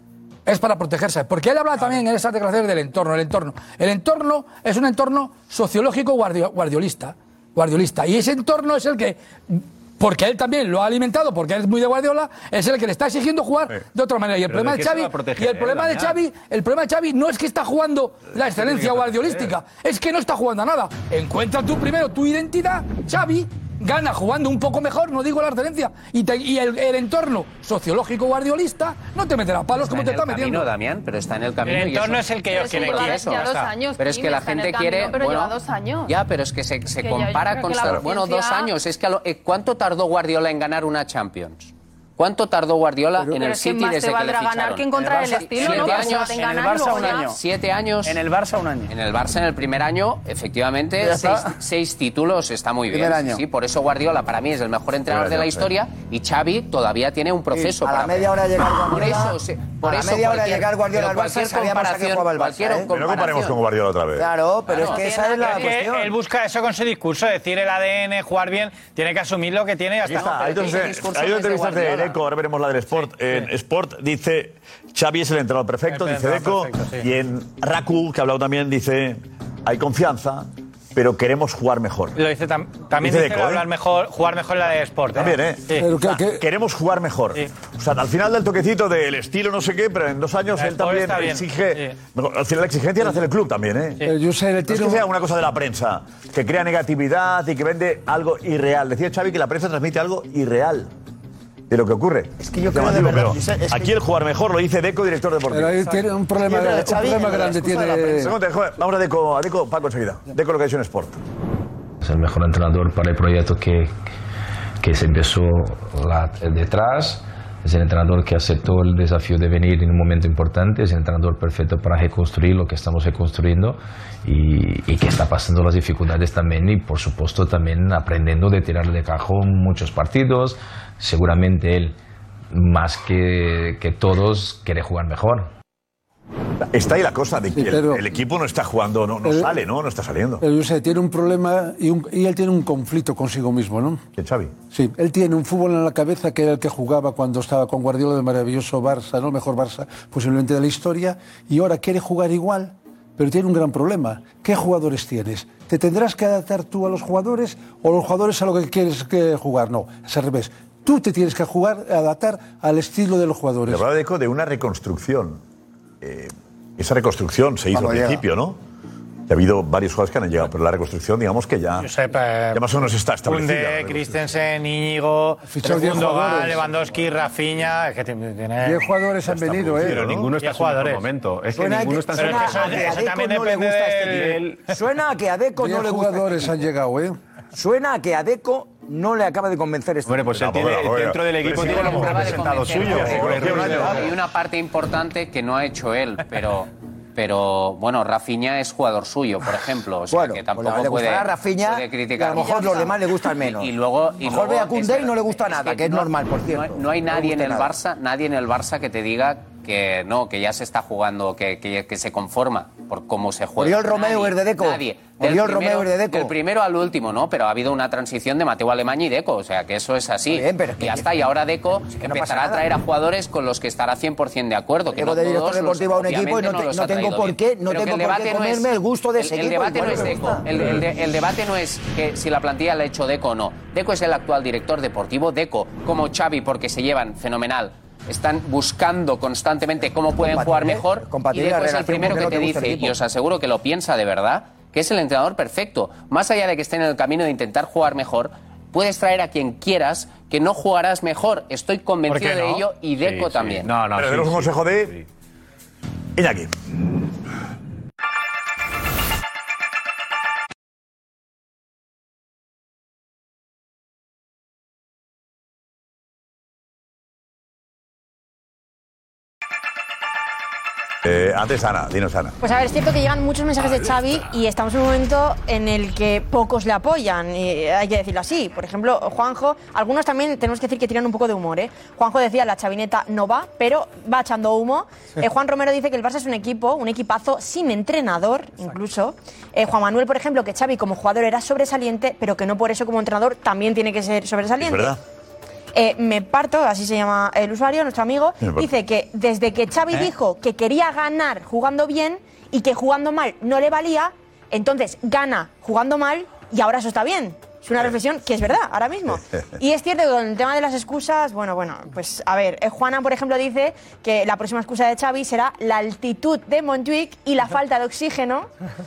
Es para protegerse. Porque él habla también en esas declaraciones del entorno, el entorno. El entorno es un entorno sociológico guardio- guardiolista. Guardiolista. Y ese entorno es el que, porque él también lo ha alimentado, porque él es muy de Guardiola, es el que le está exigiendo jugar de otra manera. Y el Pero problema ¿de qué de se va Xavi, a proteger y el él, problema de Damián? Xavi, el problema de Xavi no es que está jugando la excelencia guardiolística, es que no está jugando a nada. Encuentra tú primero tu identidad, Xavi gana jugando un poco mejor, no digo la excelencia, y, te- y el, el entorno sociológico guardiolista no te meterá palos Pues como en te el está camino, metiendo. Damián, pero está en el camino. El y entorno es el que ellos es un quieren, proceso, Kim, ya ya dos está. años, Pero es Kim, que la está en gente el camino, quiere. pero lleva bueno, dos años. Ya, pero es que se, se que yo- yo compara creo con. que la Star- bueno, dos paciencia- años. Es que a lo- eh, ¿cuánto tardó Guardiola en ganar una Champions? ¿Cuánto tardó Guardiola en Pero el es que City más te desde que le valdrá ganar ficharon? que encontrar En el estilo, siete ¿no? Porque años, te en enganan el y Barça luego un ya. año. Siete años. En el Barça un año. En el Barça en el primer año, efectivamente, Ya seis, está. seis títulos está muy bien. Primer sí, año. Sí, por eso Guardiola para mí es el mejor entrenador de año, la sí. historia y Xavi todavía tiene un proceso. a la para media hora llegar Por Guardiola, eso, se- por a la eso media hora cualquier- llegar Guardiola pero al Barça, cualquier sabíamos a qué comparación, jugaba el Barça, cualquier ¿eh? Pero no comparemos con Guardiola otra vez. Claro, pero es que esa es la Es que cuestión. Él busca eso con su discurso, decir el ADN, jugar bien, tiene que asumir lo que tiene y hasta Ahí está, hay dos, hay dos entrevistas de Deco, ahora veremos la del Sport. en Sport dice Xavi es el entrenador perfecto, El dice Deco. entrenador perfecto, sí. Y en Raku, que ha hablado también, dice hay confianza, pero queremos jugar mejor. Lo dice tam- también Dice dice, Deco, ¿eh? hablar mejor, jugar mejor la de Sport. También, ¿eh? Sí. O sea, Queremos jugar mejor. O sea, al final del toquecito del estilo, no sé qué, pero en dos años El él Sport también está bien, exige. Mejor, Al final la exigencia la hace el club también, ¿eh? Yo sé, No le es que tiro- sea una cosa de la prensa, que crea negatividad y que vende algo irreal. Decía Xavi que la prensa transmite algo irreal de lo que ocurre. Es que yo creo de verdad, Josep, es que- aquí el jugar mejor lo dice Deco, director deportivo. Pero ahí tiene un problema, un problema grande. Tiene... Pregunta, joder, Vamos a Deco, a Deco, Paco, enseguida. Deco lo que ha hecho en Sport. Es el mejor entrenador para el proyecto que, que se empezó la- detrás. Es el entrenador que aceptó el desafío de venir en un momento importante. Es el entrenador perfecto para reconstruir lo que estamos reconstruyendo y, y que está pasando las dificultades también. Y por supuesto, también aprendiendo de tirar de cajón muchos partidos. Seguramente él, más que, que todos, quiere jugar mejor. Está ahí la cosa de que el, pero- el equipo no está jugando, no, no El- sale, ¿no? No está saliendo. Pero yo sé, tiene un problema y, un- y él tiene un conflicto consigo mismo, ¿no? ¿Quién, Xavi? Sí, él tiene un fútbol en la cabeza que era el que jugaba cuando estaba con Guardiola del maravilloso Barça, ¿no? El mejor Barça posiblemente de la historia, y ahora quiere jugar igual, pero tiene un gran problema. ¿Qué jugadores tienes? ¿Te tendrás que adaptar tú a los jugadores o los jugadores a lo que quieres que jugar? No, es al revés. Tú te tienes que jugar, adaptar al estilo de los Le jugadores. hablaba Deco de una reconstrucción. Eh, esa reconstrucción se hizo Cuando al llega. Ah. principio, ¿no? Y ha habido varios jugadores que han llegado, pero la reconstrucción, digamos que ya, ya más o menos está establecida. la Kunde, reconstrucción. Christensen, Íñigo, Fichó diez Gundogan, jugadores. Lewandowski, Rafinha. Es que tiene- tiene- Diez jugadores han venido, ¿eh? Pero ninguno está Diez en su mejor jugadores. momento. Es que Suena ninguno que- está en pero su es que mejor eso- momento. eso también no le depende gusta este del- nivel. Suena a que a Deco Diez no le gusta. jugadores han llegado, ¿eh? Suena a que a Deco no le acaba de convencer esto. Hombre, pues él tiene- dentro del equipo tiene como un representado suyo. Hay una parte importante que no ha hecho él, pero. Pero bueno, Rafinha es jugador suyo, por ejemplo. O sea, que tampoco pues le puede, gustará a Rafinha, puede criticar. y a lo mejor los demás le gustan menos. Y, y luego. A Y lo mejor ve a luego es Koundé y no le gusta verdad nada, que, es no- normal, por no- cierto. No, hay le nadie en gusta el nada. Barça, nadie en el Barça que te diga que no, que ya se está jugando, que, que- que se conforma por cómo se juega. Oriol Romeu Nadie, es de Deco. Nadie. Del Oriol Romeu es de Deco. Del primero al último, ¿no? Pero ha habido una transición de Mateo Alemania y Deco, o sea que eso es así. y ya está, y ahora Deco empezará a nada. traer a jugadores con los que estará 100% de acuerdo. Que Llego no de director todos los- deportivo a un obviamente equipo y no, te- los no ha tengo traído por bien. qué, no Pero que tengo el por debate qué no es- comerme el gusto de el- ese el, equipo. debate igual no es me Deco. gusta. El, el de- el debate no es que si la plantilla la ha hecho Deco o no. Deco es el actual director deportivo. Deco, como Xavi, porque se llevan fenomenal. Están buscando constantemente cómo pueden Compatible- jugar mejor. Y compatible ¿eh? la Deco es el relación primero que porque no te te gusta el dice, equipo. y os aseguro que lo piensa de verdad, que es el entrenador perfecto. Más allá de que esté en el camino de intentar jugar mejor, puedes traer a quien quieras que no jugarás mejor. Estoy ¿Por convencido qué de no? ello y Deco Sí, sí. también. No, no, Pero sí, tenemos un sí. consejo de Iñaki. Eh, antes Ana, dinos Ana. Pues a ver, es cierto que llegan muchos mensajes de Xavi y estamos en un momento en el que pocos le apoyan, y hay que decirlo así. Por ejemplo, Juanjo, algunos también tenemos que decir que tiran un poco de humor, ¿eh? Juanjo decía, la chavineta no va, pero va echando humo. Eh, Juan Romero dice que el Barça es un equipo, un equipazo sin entrenador, incluso. Eh, Juan Manuel, por ejemplo, que Xavi como jugador era sobresaliente, pero que no por eso como entrenador también tiene que ser Es sobresaliente. verdad. Eh, me parto, así se llama el usuario, nuestro amigo, Me parto. dice que desde que Xavi ¿Eh? dijo que quería ganar jugando bien y que jugando mal no le valía, entonces gana jugando mal y ahora eso está bien. Es Eh. una reflexión que es verdad, ahora mismo. Y es cierto que con el tema de las excusas, bueno, bueno, pues a ver, eh, Juana, por ejemplo, dice que la próxima excusa de Xavi será la altitud de Montjuic y la falta de Ah. oxígeno.